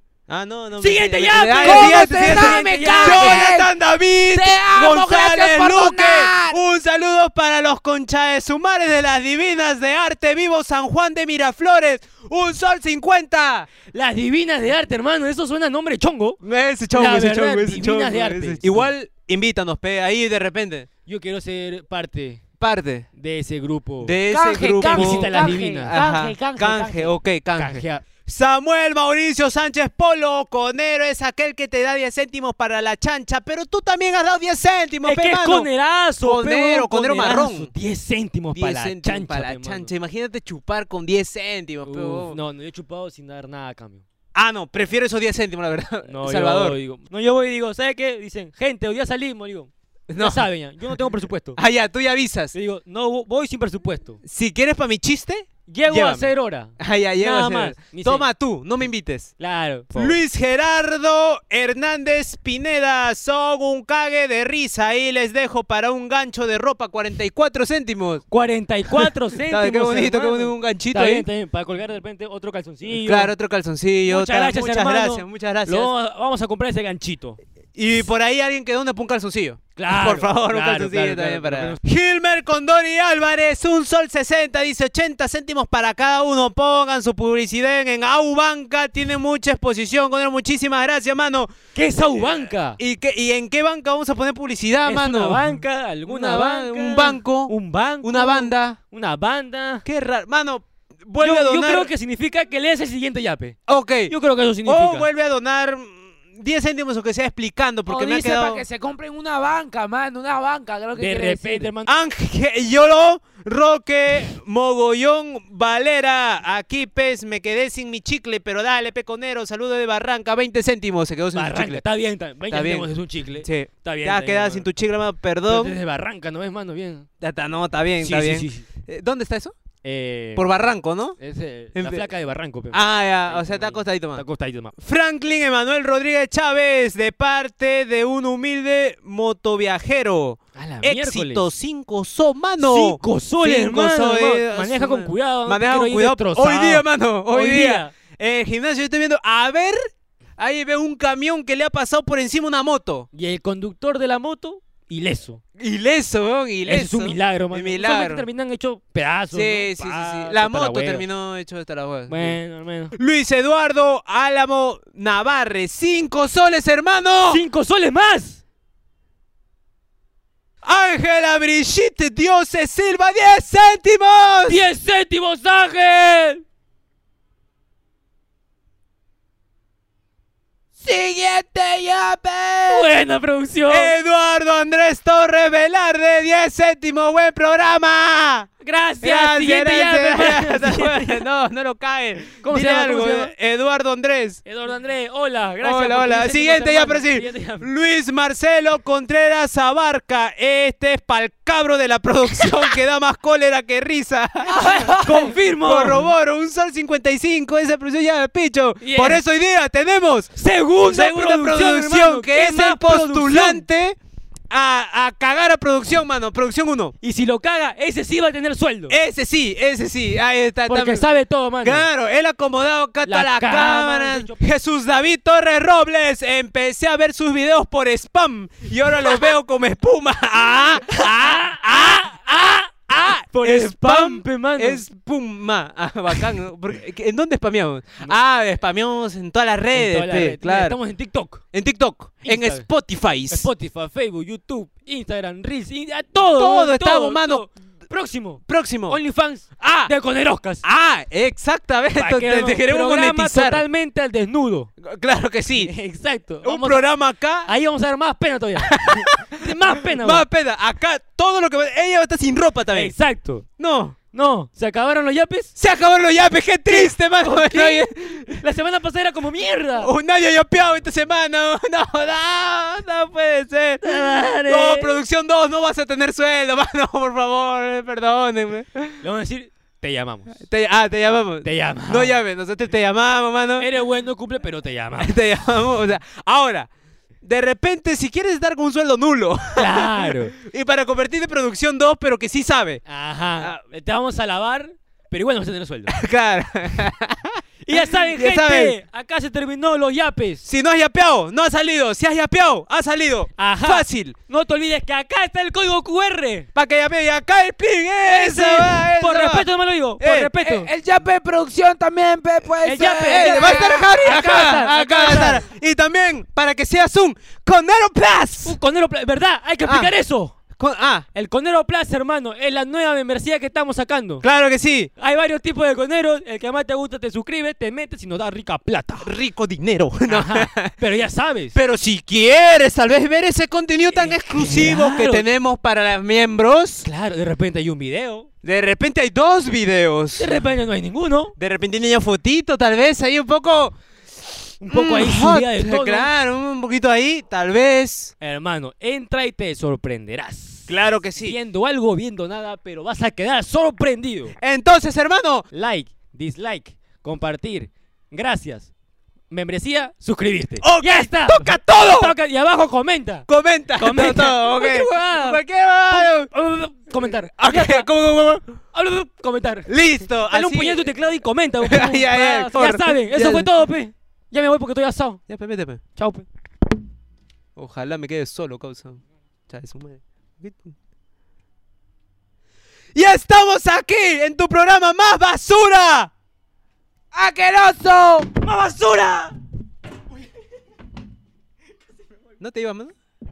Ah, no, no. Siguiente me- ya, me- pe. ay, ¿Cómo siguiente, te siguiente, da, siguiente, me ya. cagas? Jonathan David Te amo, gracias González por Luque. donar. Un saludo para los conchas de sumares de las divinas de arte vivo San Juan de Miraflores. Un sol 50. Las divinas de arte, hermano. Eso suena a nombre chongo. Ese La verdad, divinas de arte. Igual invítanos, pe, ahí de repente. Yo quiero ser parte Parte de ese grupo. de ese Canje, grupo. canje, Visita a las canje, divinas. Ajá. Canje, canje, Canje, canje. ok, canje. Canjea. Samuel Mauricio Sánchez Polo, conero es aquel que te da 10 céntimos para la chancha, pero tú también has dado 10 céntimos, Es pe, que es mano. conerazo. Conero, conero marrón. 10 céntimos 10 para la céntimos chancha. para la pe, chancha. mano. Imagínate chupar con 10 céntimos, pe, Uf, huevón. no, no, yo he chupado sin dar nada a cambio. Ah, no, prefiero esos 10 céntimos, la verdad. No, Yo, Eh, Salvador. digo, no, yo voy y digo, ¿sabes qué? Dicen, gente, hoy día salimos. Digo, no. No. saben ya, yo no tengo presupuesto. Ah, ya, tú ya avisas. Yo digo, no, vo- voy sin presupuesto. Si quieres para mi chiste, Llego Llévame. a ser hora. ah, ya, llegas. Nada más, ni Toma tú, no me invites. Claro. por favor. Luis Gerardo Hernández Pineda, son un cague de risa y les dejo para un gancho de ropa 44 céntimos. 44 céntimos. Qué bonito, qué hermano. bonito, un ganchito Está bien, ahí. está bien, Para colgar de repente otro calzoncillo. Claro, otro calzoncillo. Muchas tal. gracias, muchas hermano. gracias, muchas gracias. Lo vamos, a, vamos a comprar ese ganchito. Y por ahí alguien que dona un calzoncillo. Claro, Por favor, un claro, calzoncillo claro, también para. claro, claro. Hilmer Condori Álvarez, un sol 60, dice 80 céntimos para cada uno. Pongan su publicidad en Aubanca, tiene mucha exposición. Condor, muchísimas gracias, mano. ¿Qué es Aubanca? ¿Y, qué- ¿Y en qué banca vamos a poner publicidad, es mano? una banca, alguna Una ban- banca, un banco, un banco, Una banda. una banda. Qué raro. Mano, vuelve a Yo, yo donar. Oh, creo que significa que lees el siguiente yape. Ok. Yo creo que eso significa. O vuelve a donar mm, 10 céntimos o que sea explicando, porque Porque me ha dice quedado. para que se compren una banca, mano. Una banca, creo que de quiere repente, decir. Ah, hermano. Ángel Yolo, Roque, Mogollón, Valera. Aquí, pez, me quedé sin mi chicle, pero dale, peconero. Saludo de Barranca, 20 céntimos. Se quedó sin Barranca, su chicle. está bien, está, venga, bien. tenemos, es un chicle. Sí. Está bien. ya está bien, quedaba mano. sin tu chicle, mano. Pero Perdón. desde Barranca, ¿no ves, mano? Bien. Ya está, no, está bien, Sí, está sí, bien. sí, sí. Eh, ¿Dónde está eso? Eh, Por Barranco, ¿no? es, eh, en la fe- flaca de Barranco. pe. Ah, ya, Ahí, o sea, está ahí. acostadito más. Está acostadito, ma. Franklin Emanuel Rodríguez Chávez, de parte de un humilde motoviajero. A la Éxito, miércoles. 5 so, mano. Cinco soles, Cinco hermano, soles, hermano. eh, Maneja con su- cuidado. no te Maneja quiero con ir cuidado. destrozado. Hoy día, mano, hoy, Hoy día. día. Eh, gimnasio, yo estoy viendo. A ver, ahí veo un camión que le ha pasado por encima una moto. Y el conductor de la moto, ileso. Ileso, weón, Eso ileso. es un milagro, mano. Un milagro. Solamente terminan hechos pedazos. Sí, sí, sí, ¿no? sí. Pa- La hasta moto hueva. terminó hecho hasta la hueá. Bueno, al menos. Luis Eduardo Álamo Navarre, 5 soles, hermano. ¡Cinco soles más! Ángela Brigitte Dioses Silva, 10 céntimos. ¡Diez céntimos, Ángel! Siguiente Yape. Buena producción. Eh, Eduardo Andrés Torres Velarde, 10 séptimo, buen programa. Gracias. Siguiente ya, gracias, pe- gracias. No, no lo caen. ¿Cómo Dile se llama? algo, ¿Cómo se ¿no? llama? Eduardo Andrés. Eduardo Andrés, hola, gracias. hola, por hola. tener Siguiente ya, hermano. pero sí. Siguiente ya. Luis Marcelo Contreras Abarca. Este es pa'l cabro de la producción que da más cólera que risa. Confirmo. Corroboro, un sol 55, esa producción ya, picho. Yeah. Por eso hoy día tenemos Segunda, segunda producción, hermano, que es más el postulante a, a cagar a producción, mano. Producción 1. Y si lo caga, ese sí va a tener sueldo. Ese sí, ese sí. Ahí está. porque Eh, también. sabe todo, mano. Claro, él acomodado acá La toda la cámara, cámara. yo- Jesús David Torres Robles. Empecé a ver sus videos por spam y ahora los veo como espuma. ¡Ah! ¡Ah! ¡Ah! ¡Ah! ¡Ah! Por spam, pe, mano. Espuma. Ah, bacán. ¿no? Porque- ¿En dónde spameamos? Ah, spameamos en todas las En redes, todas las pe, redes. este, claro. Estamos en TikTok, En TikTok, en Instagram. Spotify. Spotify, Facebook, YouTube, Instagram, Reels, y- ah, todo. Todo todo, estamos, mano. todo. Próximo. Próximo. OnlyFans Ah. de Coneroscas. Ah, exactamente. Pa' que Te, te hagamos queremos programa monetizar. totalmente al desnudo. Claro que sí. Exacto. Un Vamos- programa acá. Ahí vamos a dar más pena todavía. más pena. Más weón. pena. Acá todo lo que. Ella va a estar sin ropa también. Exacto. No. No, se acabaron los yapes. Se acabaron los yapes. Qué triste, mano. No hay- La semana pasada era como mierda. Oh, nadie ha yapeado esta semana. No, no, no puede ser. Madre. No, producción 2, no vas a tener sueldo, mano. Por favor, eh, perdónenme. Le vamos a decir, te llamamos. Te- ah, te llamamos. Te llamamos. No llames. Nosotros te llamamos, mano. Eres bueno, cumple, pero te llamamos. Te llamamos. O sea, ahora. De repente, si quieres estar con un sueldo nulo. Claro. y para convertirte en producción 2, pero que sí sabe. Ah. Ajá. Te vamos a lavar, pero igual no vas a tener sueldo. Claro. Y ya saben, Ya gente, saben. acá se terminó los yapes. Si no has yapeado, no ha salido. Si has yapeado, ha salido. Ajá. Fácil. No te olvides que acá está el código QR. Para que yapee y acá el pin. Eso va, eso Por va. respeto, no me lo digo. Por Eh, respeto. El, el Yape de producción también, pe, pues. El Yape, eh, Eh, va a estar Harry acá, Acá va a estar, acá, acá va va a a estar. Y también para que seas un Conero Un Plus. conero pla- ¿Verdad? Hay que Ah. explicar eso. Con- ah, El Conero Plus, hermano, es la nueva membresía que estamos sacando. claro que sí. Hay varios tipos de coneros. El que más te gusta te suscribe, te metes y nos da rica plata. Rico dinero. No. Ajá. Pero ya sabes. Pero si quieres tal vez ver ese contenido tan exclusivo que Eh, claro. tenemos para los miembros, Claro, de repente hay un video. de repente hay dos videos. De repente no hay ninguno. De repente hay una fotito, tal vez ahí un poco... Un poco ahí mm, subida de hot, tono. Claro, un poquito ahí, tal vez. Hermano, entra y te sorprenderás. Claro que sí. Viendo algo, viendo nada, pero vas a quedar sorprendido. Entonces, hermano, Like, dislike, compartir. Gracias. Membresía, suscribirte. Ok, ¡Ya está! toca todo. Toca y abajo comenta. Comenta. Ah, Comenta. Todo, todo, ok. Cualquier huevada. Cualquier huevada. Comentar. Ok, ¿cómo, cómo, cómo? Comentar. Listo. Ah, Dale un así- puñal a tu teclado y comenta. Ya, pe. ya, ya, ya por- saben, eso ya. fue todo, pe. Ya me voy porque estoy asado. Ya, pe, vete, pe. Chao, pe. Ojalá me quede solo, causa. Chale, su madre. Y estamos aquí en tu programa más basura. ¡Aqueroso! ¡Más basura! ¿No te ibas, mano?